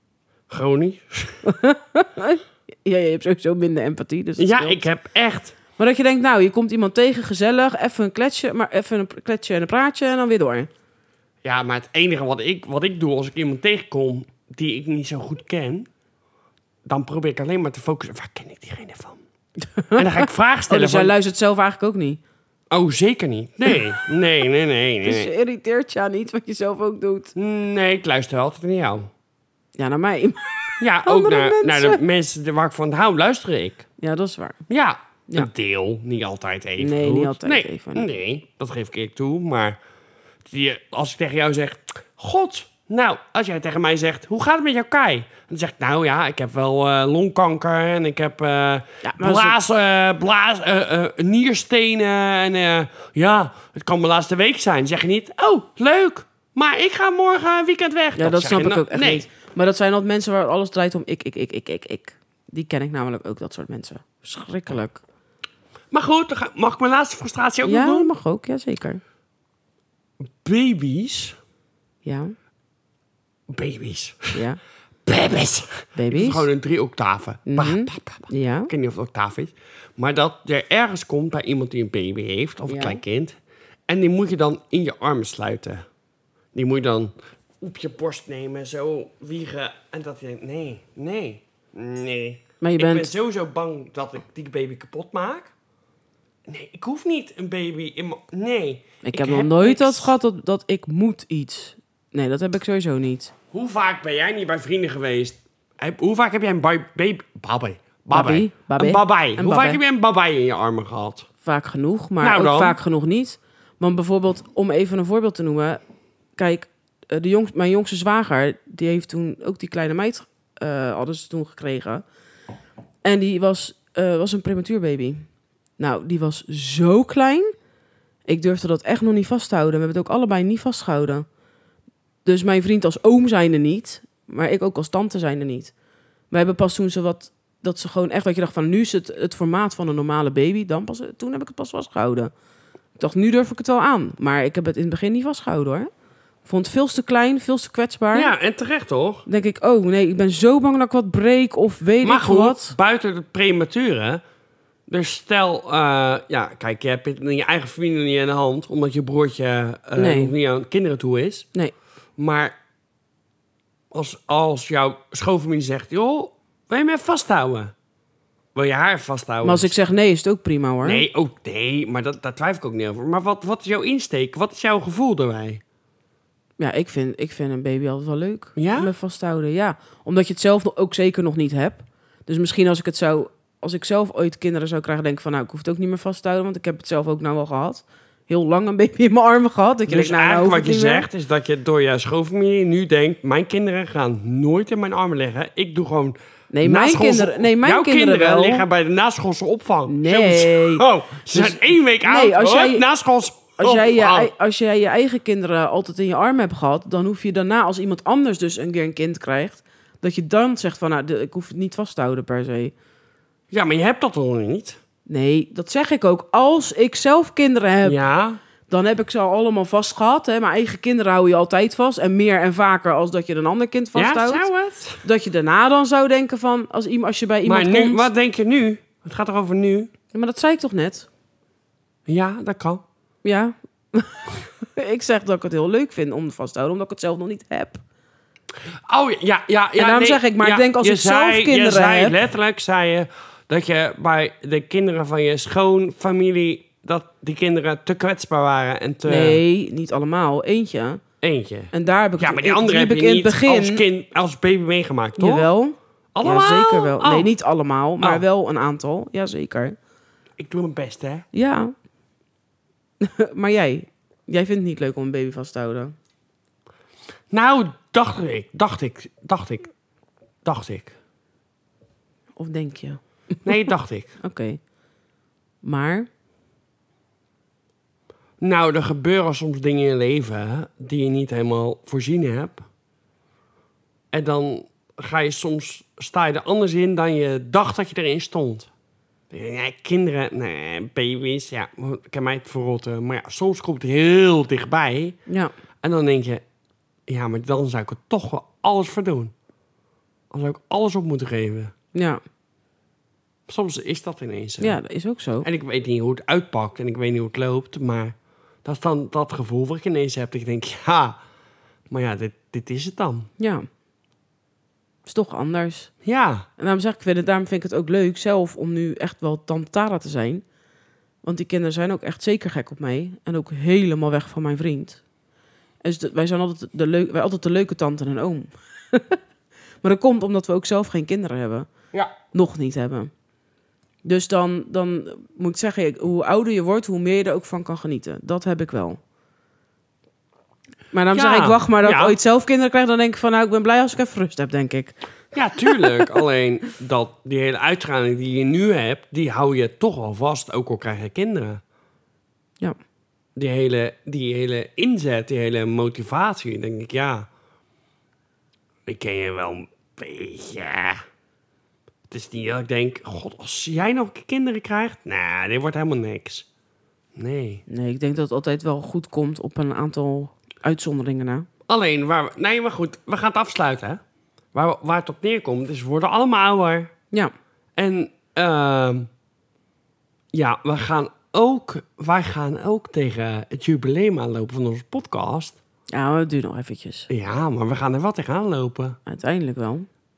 Gronie. Ja, je hebt sowieso minder empathie. Dus dat Ja, scheelt. ik heb echt. Maar dat je denkt, nou, je komt iemand tegen, gezellig, even een kletsje, maar even een kletsje en een praatje en dan weer Oh, door. Ja, maar het enige wat ik, wat ik doe als ik iemand tegenkom die ik niet zo goed ken, dan probeer ik alleen maar te focussen. Waar ken ik diegene van? En dan ga ik vragen Oh, stellen. dus jij van, luistert zelf eigenlijk ook niet. oh, zeker niet. Nee, nee, nee, nee, nee. Dus je Nee, irriteert je aan iets wat je zelf ook doet. nee ik luister altijd naar jou. Ja, naar mij. Ja, ook Andere naar, naar mensen. de mensen waar ik van hou, luister ik. Ja, dat is waar. Ja, Ja. een deel. Niet altijd even Nee, goed. niet altijd nee, even, Nee. nee. dat geef ik eerlijk toe. Maar die, als ik tegen jou zeg... God, nou, als jij tegen mij zegt... Hoe gaat het met jouw kai? Dan zeg ik, nou ja, ik heb wel eh, longkanker... en ik heb eh maar dat is blaas, eh, blaas, eh, eh, nierstenen... en eh, ja, het kan mijn laatste week zijn. Dan zeg je niet, oh, leuk... Maar ik ga morgen weekend weg. Ja, dat, zeg snap je, ik nou, ook echt nee. niet. Maar dat zijn altijd mensen waar alles draait om ik, ik, ik, ik, ik, ik. Die ken ik namelijk ook, dat soort mensen. Schrikkelijk. Maar goed, dan ga- mag ik mijn laatste frustratie ook Ja, nog dat doen? mag ook, ja zeker. Baby's. Ja, Baby's. ja. Baby's. Baby's? Gewoon een drie octaven. Pa, Mhm. pa, pa, pa. Ja. Ik weet niet of het octaaf is. Maar dat er ergens komt bij iemand die een baby heeft of een Ja. klein kind. En die moet je dan in je armen sluiten. Die moet je dan op je borst nemen, zo wiegen. En dat je denkt, nee, nee, nee. Maar je Ik ben bent- sowieso bang dat ik die baby kapot maak. Nee, ik hoef niet een baby in mijn... Nee. Ik, heb nog nooit niks. dat gehad dat, dat ik moet iets. Nee, dat heb ik sowieso niet. Hoe vaak ben jij niet bij vrienden geweest? Heb- Hoe vaak heb jij een baby... Baby... Babi. Babi. Babi. Babi. Een babai. Een Hoe vaak babai. heb jij een babai in je armen gehad? Vaak genoeg, maar Nou ook dan. vaak genoeg niet. Want bijvoorbeeld, om even een voorbeeld te noemen. Kijk, eh, de jongst, mijn jongste zwager, die heeft toen ook die kleine meid, eh hadden ze toen gekregen. En die was, eh, was een prematuur baby. Nou, die was zo klein. Ik durfde dat echt nog niet vasthouden. We hebben het ook allebei niet vastgehouden. Dus mijn vriend als oom zijnde niet. Maar ik ook als tante zijnde niet. We hebben pas toen ze wat... Dat ze gewoon echt dat je dacht van... Nu is het het formaat van een normale baby. Dan pas, toen heb ik het pas vastgehouden. Ik dacht, nu durf ik het wel aan. Maar ik heb het in het begin niet vastgehouden hoor. Ik vond het veel te klein, veel te kwetsbaar. Ja, en terecht toch? Dan denk ik, oh nee, ik ben zo bang dat ik wat breek of weet maar ik goed, wat. buiten de premature... Dus stel... eh, ja, kijk, je hebt het in je eigen familie niet in de hand... omdat je broertje eh, Nee. nog niet aan kinderen toe is. Nee, Maar als, als jouw schoonfamilie zegt... joh, wil je me even vasthouden? Wil je haar vasthouden? maar als ik zeg nee, is het ook prima hoor. Nee, ook nee, maar dat, daar twijfel ik ook niet over. Maar wat, wat is jouw insteek? Wat is jouw gevoel daarbij? Ja, ik vind, ik vind een baby altijd wel leuk. Ja? Om me vast te houden, ja. Omdat je het zelf nog- ook zeker nog niet hebt. Dus misschien als ik het zou... Als ik zelf ooit kinderen zou krijgen, denk ik van... Nou, ik hoef het ook niet meer vast te houden. Want ik heb het zelf ook nou wel gehad. Heel lang een baby in mijn armen gehad. Dat je Dus denkt, nou, nou eigenlijk hoef wat ik je het niet meer. zegt is dat je door je schoonfamilie nu denkt... mijn kinderen gaan nooit in mijn armen liggen. Ik doe gewoon... Nee, mijn naschoolse- kinderen- nee, mijn jouw kinderen wel. liggen bij de naschoolse opvang. Nee. Oh, ze Dus- zijn één week Nee, oud. als Als jij- naschoolse Als jij, je, opvang. ei- als jij je eigen kinderen altijd in je arm hebt gehad... dan hoef je daarna, als iemand anders dus een keer een kind krijgt... dat je dan zegt van, nou, de- ik hoef het niet vast te houden per se. Ja, maar je hebt dat nog niet. Nee, dat zeg ik ook. Als ik zelf kinderen heb, Ja. dan heb ik ze al allemaal vast gehad. Hè. Mijn eigen kinderen hou je altijd vast. En meer en vaker als dat je een ander kind Ja, vasthoudt. zou het? Dat je daarna dan zou denken van, als, iemand, als je bij iemand Maar nu, komt... wat denk je nu? Het gaat er over nu. Ja, Maar dat zei ik toch net? Ja, dat kan. Ja. ik zeg dat ik het heel leuk vind om vast te houden, omdat ik het zelf nog niet heb. Oh ja, ja, ja. ja, daarom zeg ik, maar ik denk als je ik zelf zei- je kinderen zei, heb- Letterlijk zei je dat je bij de kinderen van je schoonfamilie... dat die kinderen te kwetsbaar waren en te Nee, niet allemaal. Eentje. eentje. En daar heb ik Ja, het- maar die ik- andere liep heb je ik in niet het begin. als, kind, als baby meegemaakt, toch? Jawel. Allemaal? Ja, zeker wel. Oh, Nee, niet allemaal, maar Oh. wel een aantal. Jazeker. Ik doe mijn best, hè. Ja. maar jij? Jij vindt het niet leuk om een baby vast te houden? Nou, dacht ik, dacht ik, dacht ik, dacht ik. Of denk je? Nee, dacht ik. Oké. Maar? Nou, er gebeuren soms dingen in je leven die je niet helemaal voorzien hebt. En dan ga je soms, sta je er anders in dan je dacht dat je erin stond. Ja, kinderen, nee, baby's, ja, kan mij het verrotten. Maar ja, soms komt het heel dichtbij. Ja. En dan denk je, ja, maar dan zou ik er toch wel alles voor doen. Dan zou ik alles op moeten geven. Ja. Soms is dat ineens. zo. Ja, dat is ook zo. En ik weet niet hoe het uitpakt en ik weet niet hoe het loopt, maar dat is dan dat gevoel wat ik ineens heb. Dat ik denk, ja, maar ja, dit, dit is het dan. Ja. Is toch anders. Ja, En daarom zeg ik, ik vind het, daarom vind ik het ook leuk zelf om nu echt wel tante Tara te zijn. Want die kinderen zijn ook echt zeker gek op mij. En ook helemaal weg van mijn vriend. En dus de- wij zijn altijd de, leuk, wij altijd de leuke tante en oom. maar Maar dat komt omdat we ook zelf geen kinderen hebben. Ja. Nog niet hebben. Dus dan, dan moet ik zeggen, ik- hoe ouder je wordt, hoe meer je er ook van kan genieten. Dat heb ik wel. Maar dan Ja, zeg ik, wacht maar dat ja. ik ooit zelf kinderen krijg. Dan denk ik van, nou, ik ben blij als ik even rust heb, denk ik. Ja, tuurlijk. Alleen dat die hele uitstraling die je nu hebt, die hou je toch al vast, ook al krijg je kinderen. Ja. Die hele, die hele inzet, die hele motivatie, dan denk ik, ja, ik ken je wel een beetje. Het is niet dat ik denk, god, als jij nog kinderen krijgt, nou, dit wordt helemaal niks. Nee. Nee, ik denk dat het altijd wel goed komt op een aantal uitzonderingen na. Alleen waar we, nee, maar goed, we gaan het afsluiten, hè? Waar, we- waar het op neerkomt is, we worden allemaal ouder. Ja, En ehm, ja, we gaan ook, wij gaan ook tegen het jubileum aanlopen van onze podcast. ja maar het duurt nog eventjes. Ja, maar we gaan er wat tegenaan lopen. Uiteindelijk wel. En